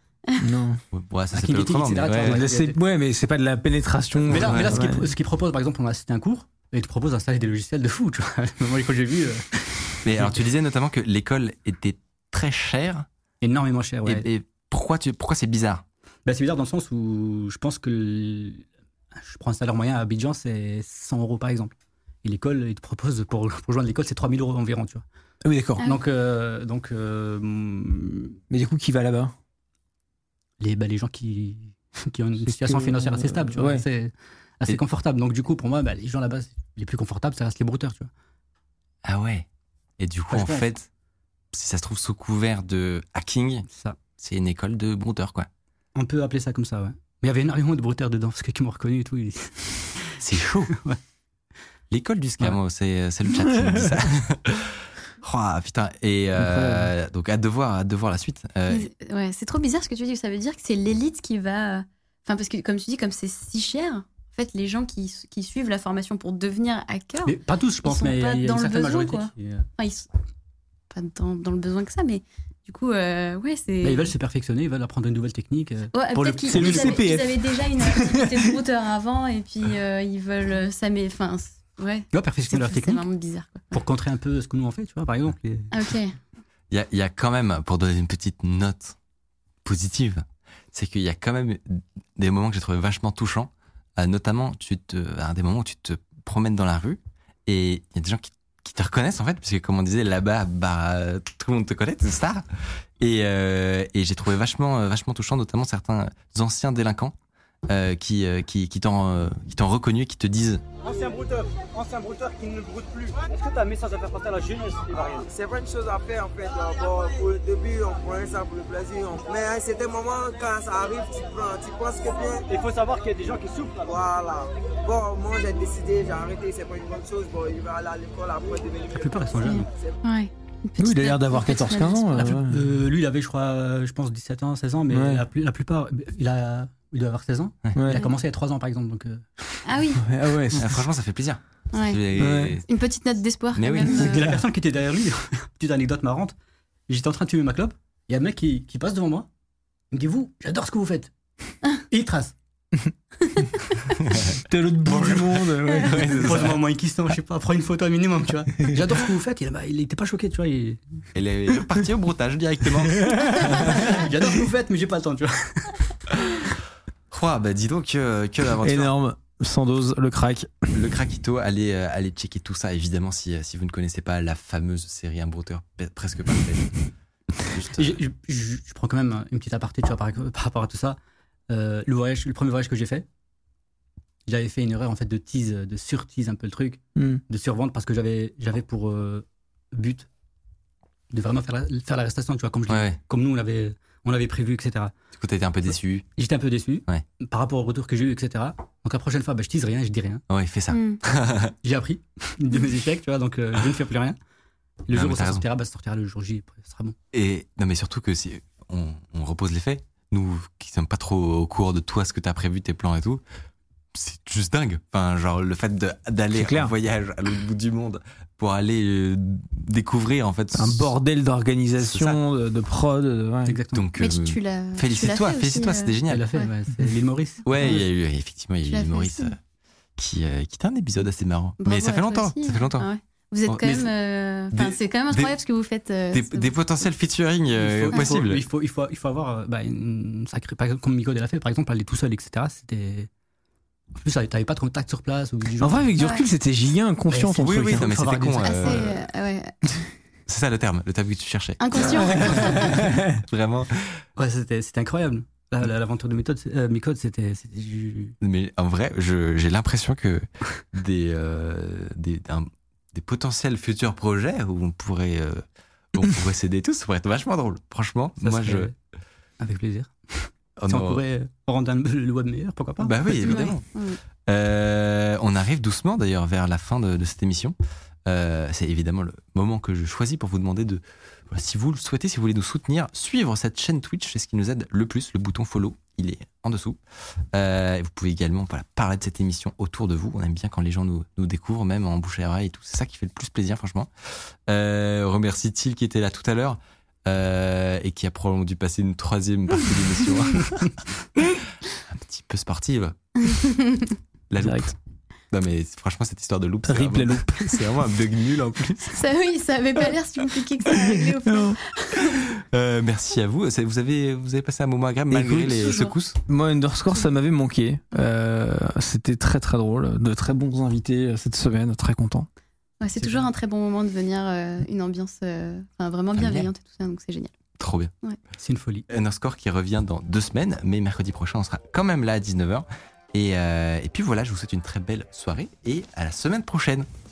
Non. Ouais, ça Hacking s'appelle Ethics, autrement. etc. mais Tu vois, ouais. ouais. Là, c'est- Ouais, mais c'est pas de la pénétration. Mais là, ouais, mais là, ce qu'il ouais. ce qu'il propose, par exemple, on a assisté à un cours et il te propose d'installer des logiciels de fou. Tu vois. Moi, quand j'ai vu, euh, Mais alors, tu disais notamment que l'école était très chère. énormément cher. Et- Ouais. Et, pourquoi, tu, pourquoi c'est bizarre Bah, c'est bizarre dans le sens où je pense que le- je prends un salaire moyen à Abidjan, c'est 100 euros par exemple. Et l'école, il te propose pour, pour joindre l'école, c'est 3000 euros environ. Tu vois. Ah oui, d'accord. Ah. Donc, euh, donc euh, mm, Mais du coup, qui va là-bas les, bah, les gens qui, qui ont une C'est situation que- financière assez stable, tu vois, ouais. c'est assez Et- confortable. Donc, du coup, pour moi, bah, les gens là-bas, les plus confortables, ça reste les brouteurs, tu vois. Ah ouais. Et du coup, Ouais, je en pense. fait, si ça se trouve sous couvert de hacking, C'est ça. c'est une école de brouteurs, quoi. On peut appeler ça comme ça, ouais. Mais il y avait énormément de brouteurs dedans, parce que qui m'ont reconnu et tout. ils- C'est chaud. Ouais. L'école du scamo, c'est c'est le chat qui me dit ça. Oh, putain. Et euh, donc, hâte de voir, hâte de voir la suite. Euh, Mais- Ouais, c'est trop bizarre ce que tu dis. Ça veut dire que c'est l'élite qui va. Enfin, parce que comme tu dis, comme c'est si cher, en fait, les gens qui, qui suivent la formation pour devenir hacker, Mais pas tous, je pense, sont mais il y pas a il y a dans une le certaine besoin, majorité. quoi. qui, euh, enfin, ils sont pas dans, dans le besoin que ça, mais du coup, euh, ouais, c'est. bah, ils veulent se perfectionner, ils veulent apprendre une nouvelle technique. euh. Ouais, Pour peut-être le- qu'ils c'est le ils avaient, ils CPF. avaient déjà une activité de routeur avant et puis euh, ils veulent euh, ça mais enfin c- ouais. Tu vois, C'est perfectionner leur c'est technique vraiment bizarre quoi. pour contrer un peu ce que nous on fait, tu vois, par exemple. les- Ah, OK. Il y a, il y a quand même, pour donner une petite note positive, c'est qu'il y a quand même des moments que j'ai trouvé vachement touchants. Euh, notamment, tu te, à des moments où tu te promènes dans la rue et il y a des gens qui, qui te reconnaissent en fait, parce que comme on disait là-bas, bah, euh, tout le monde te connaît, c'est ça. Et, euh, et j'ai trouvé vachement, euh, vachement touchant, notamment certains anciens délinquants euh, qui, euh, qui, qui t'ont euh, qui t'ont reconnu et qui te disent Ancien brouteur, ancien brouteur qui ne broute plus. Est-ce que tu as un message à faire passer à la jeunesse ivoirienne C'est pas une chose à faire en fait. euh, Bon, pour le début, on prenait ça pour le plaisir. on- Mais à certains moments, quand ça arrive, tu prends, tu penses que bien. Il faut savoir qu'il y a des gens qui souffrent. là-bas. Voilà. Bon, moi j'ai décidé, j'ai arrêté, c'est pas une bonne chose. Bon, il va aller à l'école après devenir. La plupart, ils sont jeunes. C'est Ouais. Une Oui, petite il a l'air note- d'avoir une petite 14-15 note. ans. La euh, plus- ouais. euh, lui, il avait, je crois, euh, je pense 17 ans, 16 ans, mais Ouais. la, plus, la plupart, il a, il doit avoir 16 ans. Ouais. Il a commencé à 3 ans, par exemple. Donc, euh, Ah oui. Ouais, ah ouais, c'est- Ah, Franchement, ça fait plaisir. Ouais. Et- Ouais. Une petite note d'espoir quand Mais oui. même. Et euh, la personne qui était derrière lui, petite anecdote marrante, j'étais en train de fumer ma clope, il y a un mec qui, qui passe devant moi, il me dit Vous, j'adore ce que vous faites. Et il trace. T'es à l'autre bout du monde. ouais. Pose-moi au moins une question, je sais pas, prends une photo un minimum, tu vois. J'adore ce que vous faites, il, bah, il était pas choqué, tu vois. il- Elle est partie au broutage directement. J'adore ce que vous faites, mais j'ai pas le temps, tu vois. Ouah, bah dis donc que, que l'aventure. Énorme. Sans dose, le crack. Le Krakito, allez, euh, allez checker tout ça, évidemment, si, euh, si vous ne connaissez pas la fameuse série Un brouteur pe- presque parfait. Juste, Et euh, je, je- je- je prends quand même une petite aparté, tu vois, par, par rapport à tout ça. Euh, le, voyage, le premier voyage que j'ai fait, j'avais fait une erreur en fait de tease, de sur-tease un peu le truc, Hmm. de survendre parce que j'avais j'avais pour euh, but de vraiment faire la- faire l'arrestation, tu vois, comme, je ouais, l'ai- ouais. comme nous on l'avait on l'avait prévu, etc. Du coup, t'as été un peu déçu. J'étais un peu déçu Ouais. par rapport au retour que j'ai eu, etc. Donc la prochaine fois, bah, je tease rien, je dis rien. Ah Ouais, fais ça. hmm. J'ai appris de mes échecs, tu vois, donc euh, je ne fais plus rien. Non, Le jour Ah, mais où t'as ça raison. sortira, bah, ça sortira le jour J, après, ce sera bon. Et non, mais surtout que si on, on repose les faits, nous qui sommes pas trop au courant de toi, ce que t'as prévu, tes plans et tout, c'est juste dingue. Enfin, genre le fait de- d'aller C'est clair. en voyage à l'autre bout du monde pour aller euh, découvrir en fait Un ce- bordel d'organisation, de, de prod. de- ouais. Exactement. Donc, Mais tu, euh, tu l'as tu l'as félicite-toi, fait aussi, félicite-toi, euh, c'était Elle génial. l'a fait, Ouais. ouais, c'est l'île Maurice. Ouais, il y a eu effectivement il Mmh. Tu y a l'as eu fait Maurice aussi. euh, qui euh, qui était un épisode assez marrant. Bravo mais ça à fait toi longtemps, aussi, ça fait hein. longtemps. Ah ouais. Vous êtes Bon, quand mais même euh, enfin, des- c'est quand même incroyable ce que vous faites. euh, Des, c'est des bon. potentiels featuring euh, il faut, possibles. Il faut, il faut, il faut avoir euh, bah, une sacrée. Par exemple, comme Miko l'a fait, par exemple, aller tout seul, etc. C'était. En plus, t'avais pas de contact sur place ou du En genre. vrai, avec du recul, Ouais. c'était giga inconscient ton Oui, truc. oui, hein. non, mais Faut c'était avoir con. des- euh, Assez, euh, ouais, C'est ça le terme, le terme que tu cherchais. inconscient. Vraiment. Ouais, c'était c'était incroyable. La- la- L'aventure de méthode, c'est- euh, Miko, c'était. c'était ju- Mais en vrai, je- j'ai l'impression que des, euh, des, un- des potentiels futurs projets où on pourrait, euh, on pourrait s'aider tous, ça pourrait être vachement drôle. Franchement, ça moi serait- Avec plaisir. je. on si on aura- pourrait euh, rendre un- le web meilleur, pourquoi pas Bah oui, évidemment. Ouais. Ouais. Euh, on arrive doucement d'ailleurs vers la fin de, de cette émission. Euh, c'est évidemment le moment que je choisis pour vous demander de, voilà, si vous le souhaitez, si vous voulez nous soutenir, suivre cette chaîne Twitch, c'est ce qui nous aide le plus. Le bouton follow, il est en dessous. Euh, et vous pouvez également voilà, parler de cette émission autour de vous. On aime bien quand les gens nous, nous découvrent, même en bouche à oreille et tout. C'est ça qui fait le plus plaisir, franchement. Euh, on remercie Thiel qui était là tout à l'heure euh, et qui a probablement dû passer une troisième partie de l'émission. Un petit peu sportive. La loupe. Direct. Non mais franchement cette histoire de loupe, c'est Rip la vraiment, loupe. c'est vraiment un bug nul en plus. Ça oui, ça avait pas l'air si compliqué que ça. à régler, au final. Euh, merci à vous. C'est- Vous avez vous avez passé un moment agréable malgré Écoute, les toujours. secousses. Moi, Underscore, ça m'avait manqué. Euh, c'était très très drôle. De très bons invités euh, cette semaine, très content. Ouais, c'est C'est toujours bien. un très bon moment de venir euh, une ambiance euh, enfin, vraiment Familiale. bienveillante et tout ça, donc c'est génial. Trop bien. C'est une folie. Underscore qui revient dans deux semaines, mais mercredi prochain on sera quand même là à 19h. Et, euh, et puis voilà, je vous souhaite une très belle soirée et à la semaine prochaine.